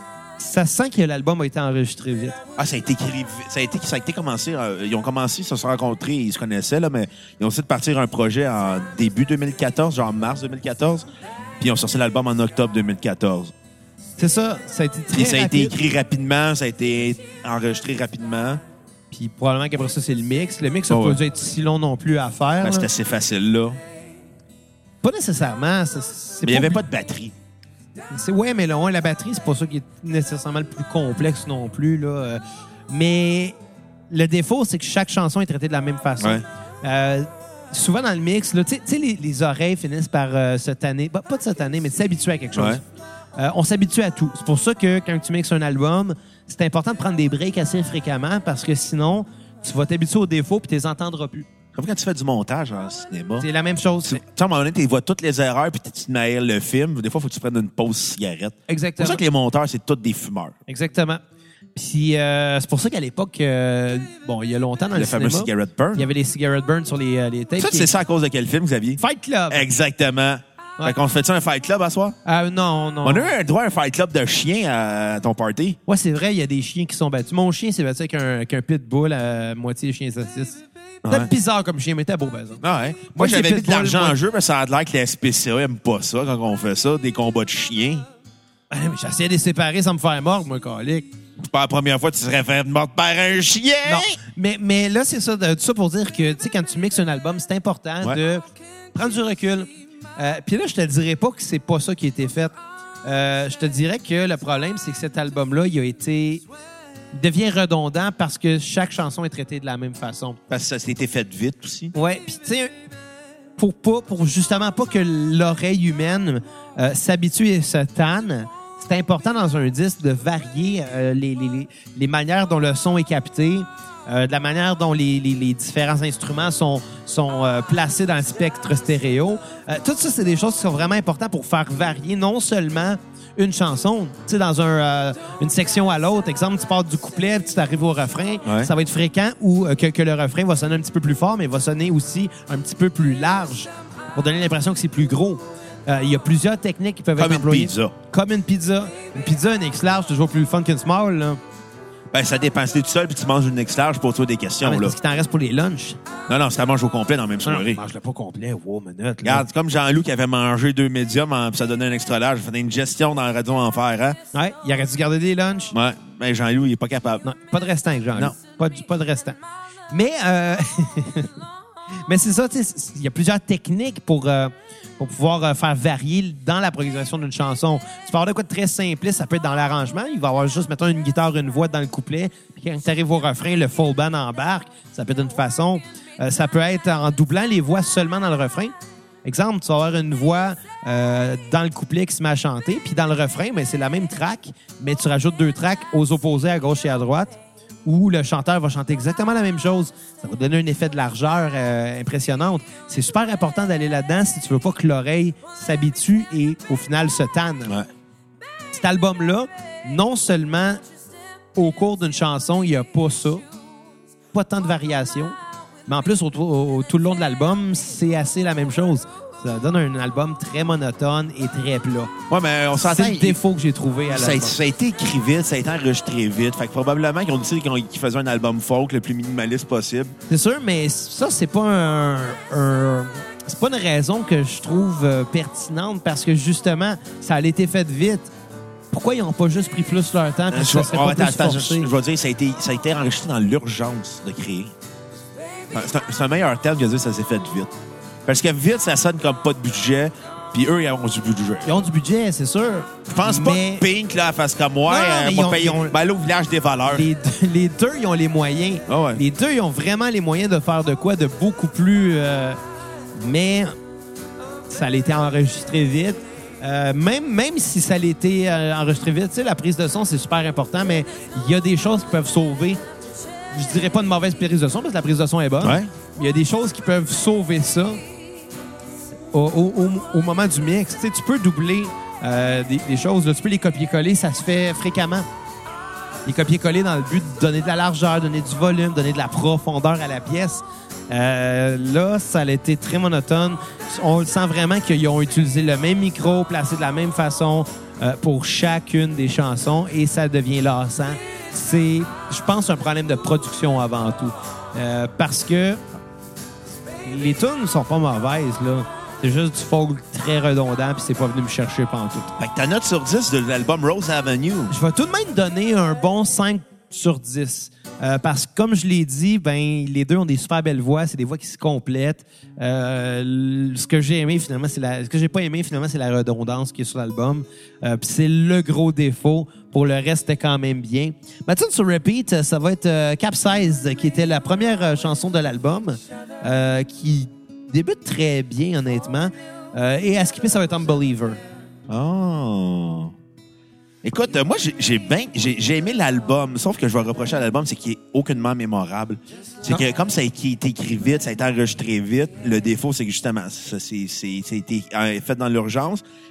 ça sent que l'album a été enregistré vite. Ah, ça a été écrit- ça a été, ça a été commencé. euh, ils ont commencé, ils se sont rencontrés, ils se connaissaient, là, mais ils ont décidé de partir un projet en début 2014, genre en mars 2014. Puis ils ont sorti l'album en octobre 2014. C'est ça. Ça a été très Puis ça a été rapide. écrit rapidement, ça a été enregistré rapidement. Ah Puis probablement qu'après ça, c'est le mix. Le mix n'a Oh, pas ouais. dû être si long non plus à faire. Ben, là. C'était assez facile, là. Pas nécessairement. c'est- c'est Mais il n'y avait plus- pas de batterie. c'est- Ouais, mais le ouais, la batterie, c'est pas ça qui est nécessairement le plus complexe non plus. Là. Euh, Mais le défaut, c'est que chaque chanson est traitée de la même façon. Ouais. Euh, souvent dans le mix, là, tu sais- tu sais, les, les oreilles finissent par euh, se tanner. Bah, pas de se tanner, mais de s'habituer à quelque chose. Ouais. Euh, on s'habitue à tout. C'est pour ça que quand tu mixes un album, c'est important de prendre des breaks assez fréquemment parce que sinon, tu vas t'habituer aux défauts puis tu les entendras plus. Comme quand tu fais du montage en cinéma. C'est la même chose. Tu tu sais, à un moment donné, tu vois toutes les erreurs puis tu tu te nailles le film. Des fois, il faut que tu prennes une pause cigarette. C'est Exactement. pour ça que les monteurs, c'est tous des fumeurs. Exactement. Puis euh, c'est pour ça qu'à l'époque, euh, bon, il y a longtemps dans le, Le fameux cinéma, cigarette burn. il y avait des cigarette burns sur les, euh, les tapes. Ça, qui- c'est ça à cause de quel film, Xavier? Fight Club. Exactement. Ouais. Fait qu'on se fait-tu un fight club à soir? Ah non, non. On a eu un droit à un fight club de chien à ton party. Ouais, c'est vrai, il y a des chiens qui sont battus. Mon chien s'est battu avec un, avec un pitbull à moitié chien saucisse. C'était Ouais. bizarre comme chien, mais t'es beau, par exemple. Ah ouais. Moi, Moi, j'ai j'avais fait mis de vol, l'argent moi. en jeu, mais ça a l'air que la SPCA aime pas ça quand on fait ça, des combats de chiens. Ah, mais J'essayais de les séparer sans me faire mordre, moi, calique. C'est pas la première fois que tu serais fait mordre par un chien! Non, mais, mais là, c'est ça, de- tout ça pour dire que, tu sais, quand tu mixes un album, c'est important Ouais. de prendre du recul. Euh, Puis là, je te dirais pas que c'est pas ça qui a été fait. Euh, je te dirais que le problème, c'est que cet album-là, il a été... il devient redondant parce que chaque chanson est traitée de la même façon. Parce que ça s'était fait vite aussi. Ouais, puis tu sais, pour pas, pour justement pas que l'oreille humaine euh, s'habitue et se tanne, c'est important dans un disque de varier euh, les, les- les- les manières dont le son est capté, euh, de la manière dont les, les- les différents instruments sont, sont euh, placés dans le spectre stéréo. Euh, tout ça, c'est des choses qui sont vraiment importantes pour faire varier non seulement une chanson, tu sais, dans un, euh, une section à l'autre. Exemple, tu pars du couplet, tu arrives au refrain, Ouais. ça va être fréquent ou euh, que, que le refrain va sonner un petit peu plus fort, mais va sonner aussi un petit peu plus large pour donner l'impression que c'est plus gros. Euh, Il y a plusieurs techniques qui peuvent Comme être une employées. pizza. Comme une pizza. Une pizza, une X large, toujours plus fun qu'une small. Là. Ben, ça dépend. Si t'es tout seul puis tu manges une ex large pour toi des questions, Ah, mais là. parce qu'il t'en reste pour les lunchs. Non, non, si t'as manges au complet dans la même Ah, soirée. Mange-le pas complet. Wow, minute. là. Regarde, c'est comme Jean-Loup qui avait mangé deux médiums, hein, puis ça donnait un extra large. Il faisait une gestion dans la radio enfer, hein? Ouais, il aurait dû garder des lunchs. Ouais. Ben, Jean-Loup, il est pas capable. Non, pas de restant avec Jean-Luc. Non. Pas de, pas de restant. Mais, euh, mais c'est ça, tu sais, c'est- il y a plusieurs techniques pour, euh, pour pouvoir euh, faire varier dans la progression d'une chanson. Tu peux avoir de quoi de très simpliste, ça peut être dans l'arrangement. Il va y avoir juste, mettons, une guitare, une voix dans le couplet. Puis quand tu arrives au refrain, le full band embarque. Ça peut être d'une façon. Euh, ça peut être en doublant les voix seulement dans le refrain. Exemple, tu vas avoir une voix euh, dans le couplet qui se met à chanter, puis dans le refrain, ben, c'est la même track, mais tu rajoutes deux tracks aux opposés à gauche et à droite, où le chanteur va chanter exactement la même chose. Ça va donner un effet de largeur euh, impressionnante. C'est super important d'aller là-dedans si tu veux pas que l'oreille s'habitue et au final se tanne. Ouais. Cet album-là, non seulement au cours d'une chanson, il n'y a pas ça, pas tant de variations. Mais en plus, au, au- tout le long de l'album, c'est assez la même chose. Ça donne un album très monotone et très plat. Ouais, mais on s'entend. C'est le il- défaut que j'ai trouvé à Ça a, l'album. ça a été écrit vite, ça a été enregistré vite. Fait que probablement qu'ils ont dit qu'ils ont- qu'ils faisaient un album folk le plus minimaliste possible. C'est sûr, mais ça, c'est pas un... un- c'est pas une raison que je trouve euh, pertinente parce que justement, ça a été fait vite. Pourquoi ils n'ont pas juste pris plus leur temps? puis Je Ah, ça vais- serait oh, pas attends, plus attends, forcé? je- je vais dire, ça a, été, ça a été enregistré dans l'urgence de créer. C'est un, c'est un meilleur terme que de dire ça s'est fait vite. Parce que vite, ça sonne comme pas de budget, puis eux, ils ont du budget. Ils ont du budget, c'est sûr. Je pense Mais- pas que Pink, là, fasse comme moi, Non, non, mais elle ils ont- va payer ils ont- ben, aller au village des valeurs. Les, deux- les deux, ils ont les moyens. Ah ouais. Les deux, ils ont vraiment les moyens de faire de quoi de beaucoup plus. euh, mais ça a été enregistré vite. Euh, même, même si ça a été euh, enregistré vite, tu sais, la prise de son, c'est super important, mais il y a des choses qui peuvent sauver. Je dirais pas une mauvaise prise de son, parce que la prise de son est bonne. Ouais. Il y a des choses qui peuvent sauver ça au, au- au- au moment du mix. Tu sais, tu peux doubler euh, des, des choses, là. tu peux les copier-coller, ça se fait fréquemment. Les copier-coller dans le but de donner de la largeur, donner du volume, donner de la profondeur à la pièce. Euh, là, ça a été très monotone. On le sent vraiment qu'ils ont utilisé le même micro, placé de la même façon euh, pour chacune des chansons et ça devient lassant. C'est, je pense, un problème de production avant tout. Euh, parce que les tunes sont pas mauvaises, là. C'est juste du folk très redondant, puis c'est pas venu me chercher pantoute. Fait que ta note sur 10 de l'album Rose Avenue. Je vais tout de même donner un bon 5 sur 10. Euh, parce que, comme je l'ai dit, ben, les deux ont des super belles voix. C'est des voix qui se complètent. Euh, l- ce que j'ai aimé, finalement, c'est la... Ce que j'ai pas aimé, finalement, c'est la redondance qui est sur l'album. Euh, Puis c'est le gros défaut. Pour le reste, c'était quand même bien. Ma tune sur repeat, euh, ça va être euh, Capsize, qui était la première euh, chanson de l'album, euh, qui débute très bien, honnêtement. Euh, et à skipper, ça va être Unbeliever. Oh. Écoute, euh, moi, j'ai j'ai bien- j'ai- j'ai aimé l'album, sauf que je vais reprocher à l'album, c'est qu'il est aucunement mémorable. C'est Non. que comme ça a été écrit vite, ça a été enregistré vite, le défaut, c'est que justement, ça c'est- c'est- ça a été euh, fait dans l'urgence.